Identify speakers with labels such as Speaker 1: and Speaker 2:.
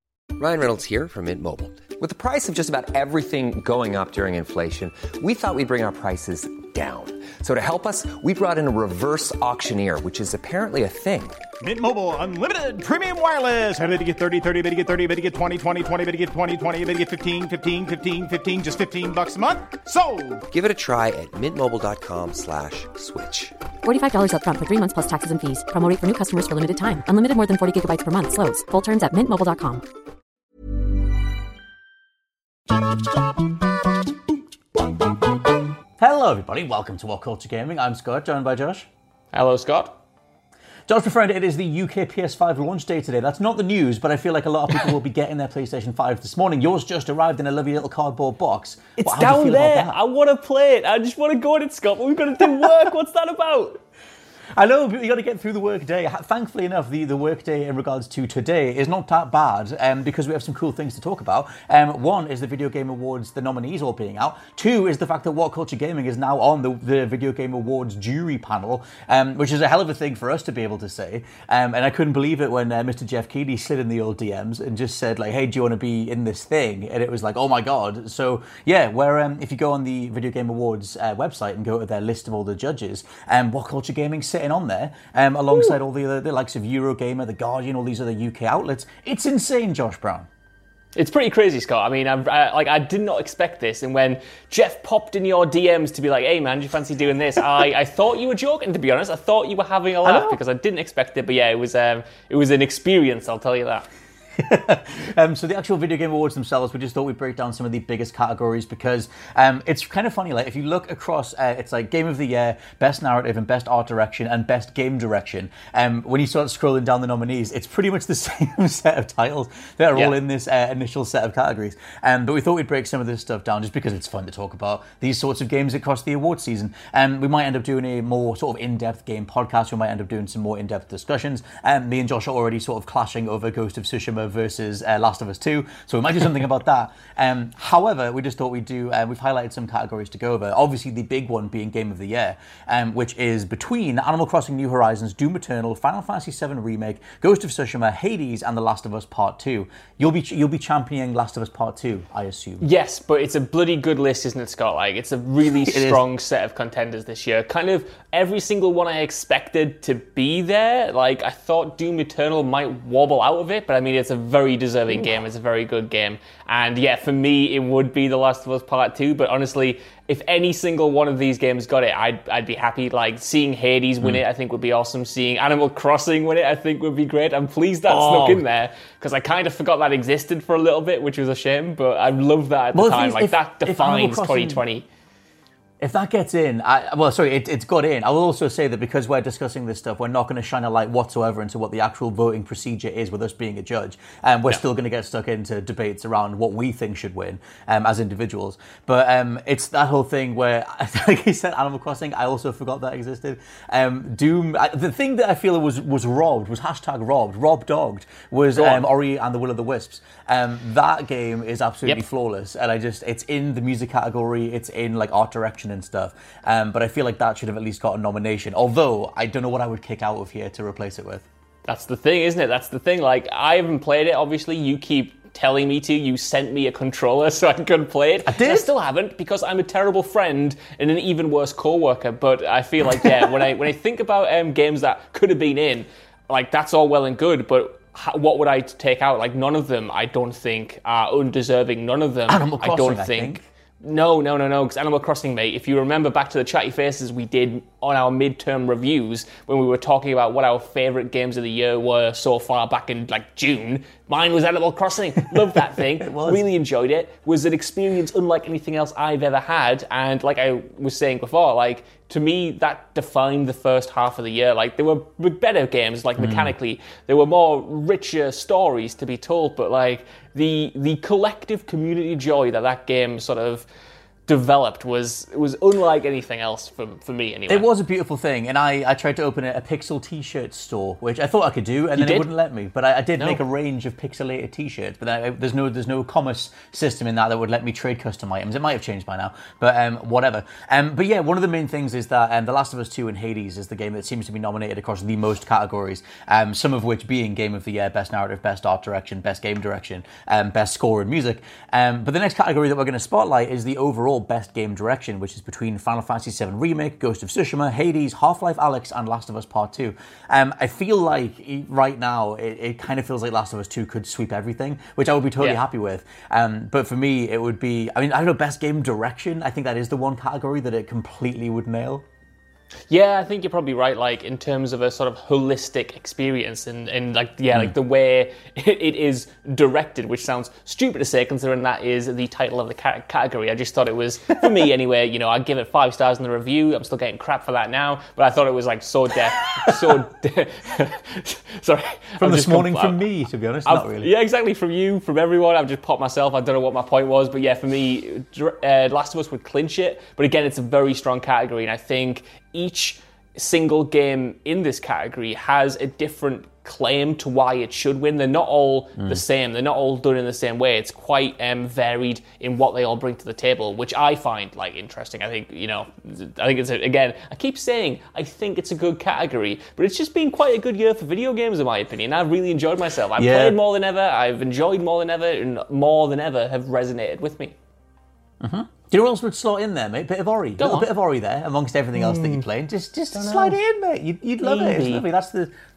Speaker 1: Ryan Reynolds here from Mint Mobile. With the price of just about everything going up during inflation, we thought we'd bring our prices down. So to help us, we brought in a reverse auctioneer, which is apparently a thing.
Speaker 2: Mint Mobile unlimited premium wireless. Ready to get 30, 30, bit to get 30, bit to get 20, 20, 20, bit to get 20, 20, bit to get 15, 15, 15, 15 just 15 bucks a month. So,
Speaker 1: Give it a try at mintmobile.com slash switch.
Speaker 3: $45 upfront for three months plus taxes and fees. Promo rate for new customers for limited time. Unlimited more than 40 gigabytes per month. Slows. Full terms at mintmobile.com.
Speaker 4: Hello, everybody. Welcome to What Culture Gaming. I'm Scott, joined by Josh.
Speaker 5: Hello, Scott.
Speaker 4: Josh, my friend, it is the UK PS5 launch day today. That's not the news, but I feel like a lot of people will be getting their PlayStation 5 this morning. Yours just arrived in a lovely little cardboard box.
Speaker 5: It's
Speaker 4: What- how do
Speaker 5: down there. I want to play it. I just want to go on it, Scott. But we've got to do work. What's that about?
Speaker 4: I know, but you got to get through the workday. Thankfully enough, the, the workday in regards to today is not that bad um, because we have some cool things to talk about. Um, one is the Video Game Awards, the nominees all being out. Two is the fact that What Culture Gaming is now on the, the Video Game Awards jury panel, um, which is a hell of a thing for us to be able to say. Um, and I couldn't believe it when uh, Mr. Geoff Keighley slid in the old DMs and just said, like, hey, do you want to be in this thing? And it was like, oh my God. So, yeah, where um, if you go on the Video Game Awards uh, website and go to their list of all the judges, um, What Culture Gaming's sitting on there um, alongside all the other the likes of Eurogamer, The Guardian, all these other UK outlets. It's insane, Josh Brown.
Speaker 5: It's pretty crazy, Scott. I mean, I, I, like I did not expect this, and when Geoff popped in your DMs to be like, "Hey, man, do you fancy doing this?" I, I thought you were joking. To be honest, I thought you were having a laugh
Speaker 4: know.
Speaker 5: because I didn't expect it. But yeah, it was um, it was an experience. I'll tell you that.
Speaker 4: Um, so the actual video game awards themselves, we just thought we'd break down some of the biggest categories because um, it's kind of funny. Like if you look across, uh, it's like game of the year, best narrative, and best art direction, and best game direction. Um, when you start scrolling down the nominees, it's pretty much the same set of titles that are all in this uh, initial set of categories. Um, but we thought we'd break some of this stuff down just because it's fun to talk about these sorts of games across the award season. Um, we might end up doing a more sort of in-depth game podcast. We might end up doing some more in-depth discussions. Um, me and Josh are already sort of clashing over Ghost of Tsushima versus uh, Last of Us 2, so we might do something about that. Um, however, we just thought we'd do. Uh, we've highlighted some categories to go over. Obviously, the big one being Game of the Year, um, which is between Animal Crossing: New Horizons, Doom Eternal, Final Fantasy VII Remake, Ghost of Tsushima, Hades, and The Last of Us Part Two. You'll be you'll be championing Last of Us Part Two, I assume.
Speaker 5: Yes, but it's a bloody good list, isn't it, Scott? Like, it's a really
Speaker 4: is.
Speaker 5: strong set of contenders this year. Kind of every single one I expected to be there. Like, I thought Doom Eternal might wobble out of it, but I mean, it's a very deserving game. It's a very good game. And yeah, for me, it would be The Last of Us Part 2, but honestly, if any single one of these games got it, I'd, I'd be happy. Like, seeing Hades win hmm. it, I think would be awesome. Seeing Animal Crossing win it, I think would be great. I'm pleased that
Speaker 4: Oh.
Speaker 5: snuck in there, because I kind of forgot that existed for a little bit, which was a shame, but I love that at the
Speaker 4: Well,
Speaker 5: time. Like,
Speaker 4: if-
Speaker 5: that defines
Speaker 4: Crossing-
Speaker 5: 2020.
Speaker 4: If that gets in, I, well, sorry, it, it's got in. I will also say that because we're discussing this stuff, we're not going to shine a light whatsoever into what the actual voting procedure is with us being a judge. And we're still going to get stuck into debates around what we think should win um, as individuals. But um, it's that whole thing where, like you said, Animal Crossing, I also forgot that existed. Um, Doom, I, the thing that I feel was, was robbed, was hashtag robbed, rob dogged, was um, Ori and the Will of the Wisps. Um, that game is absolutely
Speaker 5: Yep.
Speaker 4: flawless, and I just it's in the music category, it's in like art direction and stuff. Um, but I feel like that should have at least got a nomination. Although I don't know what I would kick out of here to replace it with.
Speaker 5: That's the thing, isn't it? That's the thing. Like, I haven't played it, obviously. You keep telling me to. You sent me a controller so I could play it. I
Speaker 4: did?
Speaker 5: I still haven't because I'm a terrible friend and an even worse co-worker. But I feel like, yeah, when I when I think about um, games that could have been in, like that's all well and good, but. What would I take out? Like none of them, I don't think, are undeserving. None of them,
Speaker 4: Animal
Speaker 5: I
Speaker 4: Crossing,
Speaker 5: don't
Speaker 4: I
Speaker 5: think. No, no, no, no. Because Animal Crossing, mate. If you remember back to the chatty faces we did on our midterm reviews when we were talking about what our favourite games of the year were so far back in like June, Mine was Animal Crossing. Loved that thing. Really enjoyed it. Was an experience unlike anything else I've ever had. And like I was saying before, like to me, that defined the first half of the year. Like there were better games, like hmm. mechanically, there were more richer stories to be told. But like the the collective community joy that that game sort of developed was was unlike anything else for, for me anyway.
Speaker 4: It was a beautiful thing, and I, I tried to open a, a pixel T-shirt store, which I thought I could do, and then
Speaker 5: did?
Speaker 4: it wouldn't let me. But I, I did
Speaker 5: No.
Speaker 4: make a range of pixelated T-shirts, but I, there's no there's no commerce system in that that would let me trade custom items. It might have changed by now, but um, whatever. Um, but yeah, one of the main things is that um, The Last of Us Two and Hades is the game that seems to be nominated across the most categories. Um, some of which being Game of the Year, Best Narrative, Best Art Direction, Best Game Direction, um, Best Score and Music. Um, but the next category that we're going to spotlight is the overall Best Game Direction, which is between Final Fantasy VII Remake, Ghost of Tsushima, Hades, Half-Life Alyx, and Last of Us Part 2. Um, I feel like right now it, it kind of feels like Last of Us 2 could sweep everything, which I would be totally
Speaker 5: Yeah.
Speaker 4: happy with. Um, but for me, it would be, I mean, I don't know, Best Game Direction. I think that is the one category that it completely would nail.
Speaker 5: Yeah, I think you're probably right. Like in terms of a sort of holistic experience, and, and like yeah,
Speaker 4: Hmm.
Speaker 5: like the way it is directed, which sounds stupid to say considering that is the title of the category. I just thought it was for me anyway. You know, I'd give it five stars in the review. I'm still getting crap for that now, but I thought it was like so deaf, so. De- Sorry,
Speaker 4: From
Speaker 5: I'm
Speaker 4: this morning,
Speaker 5: compl-
Speaker 4: from me, to be honest,
Speaker 5: I've-
Speaker 4: not really.
Speaker 5: Yeah, exactly. From you, from everyone. I've just popped myself. I don't know what my point was, but yeah, for me, uh, Last of Us would clinch it. But again, it's a very strong category, and I think each single game in this category has a different claim to why it should win. They're not all the same. They're not all done in the same way. It's quite um, varied in what they all bring to the table, which I find like interesting. I think you know, I think it's a, again. I keep saying I think it's a good category, but it's just been quite a good year for video games in my opinion. I've really enjoyed myself. I've
Speaker 4: Yeah.
Speaker 5: played more than ever. I've enjoyed more than ever, and more than ever have resonated with me.
Speaker 4: Do you know what else would slot in there, mate? Bit of Ori. A little
Speaker 5: on. Hmm.
Speaker 4: bit of Ori there, amongst everything else that you're playing. Just just slide it in, mate. You'd, you'd love it. It's lovely. That's the